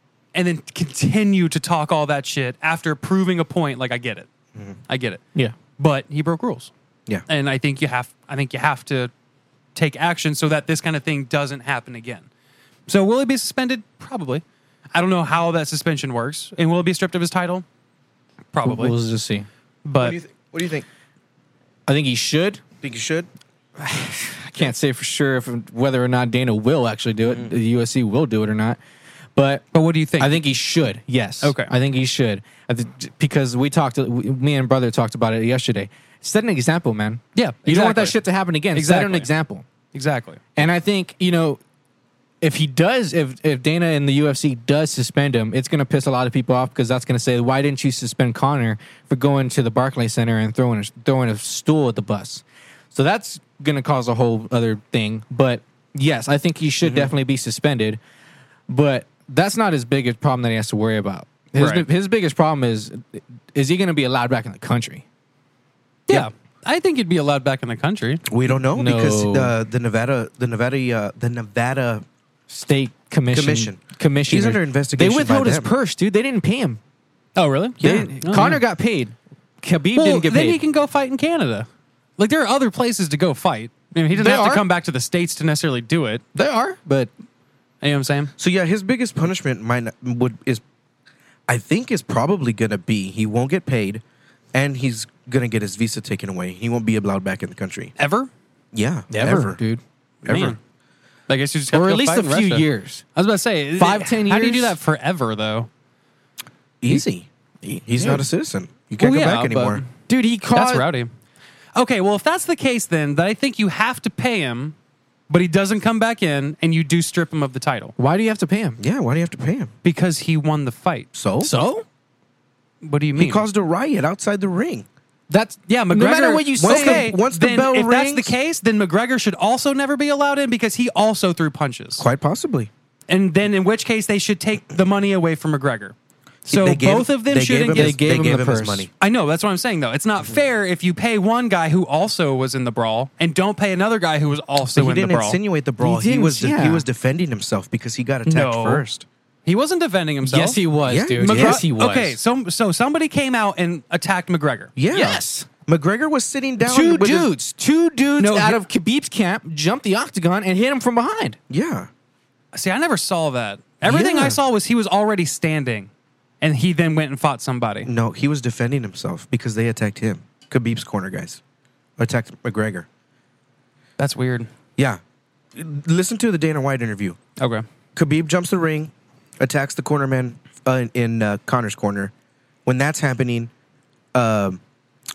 and then continue to talk all that shit after proving a point, like I get it. I get it. yeah. But he broke rules. Yeah. And uh, I think you have I think you have to take action so that this kind of thing doesn't happen again. So will he be suspended? Probably. I don't know how that suspension works. And will it be stripped of his title? Probably. We'll just see. but what do you think? I think he should. Think you should? I can't say for sure if whether or not Dana will actually do it. The USC will do it or not. But but what do you think? Mm-hmm. I think he should. Yes. Okay. I think he should I th- because we talked. we- Me and brother talked about it yesterday. Set an example, man. Yeah, You don't want that exactly. shit to happen again. Set an Exactly. example. exactly. And I think you know, if he does, if if Dana and the UFC does suspend him, it's going to piss a lot of people off because that's going to say, why didn't you suspend Connor for going to the Barclay Center and throwing a, throwing a stool at the bus? So that's going to cause a whole other thing. But yes, I think he Mm-hmm. should definitely be suspended. But that's not his biggest problem that he has to worry about. His, Right. his biggest problem is is he going to be allowed back in the country? Yeah. I think he'd be allowed back in the country. We don't know because No. the the Nevada the Nevada uh, the Nevada State commission Commission. commission. He's under investigation They by withheld his them. purse, dude. They didn't pay him. Oh really? They didn't- Connor got paid. Khabib well, didn't get then paid. he can go fight in Canada. Like there are other places to go fight. I mean, he doesn't There have to are. come back to the states to necessarily do it. they are, but You know what I'm saying? So yeah, his biggest punishment might not, would is, I think is probably gonna be he won't get paid, and he's gonna get his visa taken away. He won't be allowed back in the country. Ever? Yeah, dude, ever. Man. I guess you just have or to at go least fight a in few Russia. years. I was about to say Five, it- ten How do you do years? that forever though? easy. He's not a citizen. You can't Well, go yeah, back but- anymore. Dude, he caught. That's rowdy. Okay, well, if that's the case, then that I think you have to pay him, but he doesn't come back in, and you do strip him of the title Why do you have to pay him? Yeah, why do you have to pay him? because he won the fight. So So What do you mean? he caused a riot outside the ring. that's yeah, McGregor. No matter what you once say, the- Okay, once the then bell if that's the rings- case, then McGregor should also never be allowed in because he also threw punches, Quite possibly. and then in which case they should take the money away from McGregor. So They gave- both of them they gave him Mm-hmm. shouldn't get. his- They gave they him gave the him his purse. money. I know that's what I'm saying though. It's not fair if you pay one guy who also was in the brawl and don't pay another guy who was also So he in didn't the brawl. insinuate the brawl. He, didn't, was de- he yeah. was defending himself because he got attacked No. first. He wasn't defending himself. yes, he was, Yeah, dude. McGregor- yes, he was. Okay, so so somebody came out and attacked McGregor. Yeah. Yes. McGregor was sitting down. two with his- dudes, two dudes No, out he- of Khabib's camp jumped the octagon and hit him from behind. yeah. See, I never saw that. Everything Yeah. I saw was he was already standing, and he then went and fought somebody. No, he was defending himself because they attacked him. Khabib's corner guys attacked McGregor. That's weird. Yeah. Listen to the Dana White interview. Okay. Khabib jumps the ring, attacks the corner man uh, in uh, Connor's corner. When that's happening, um,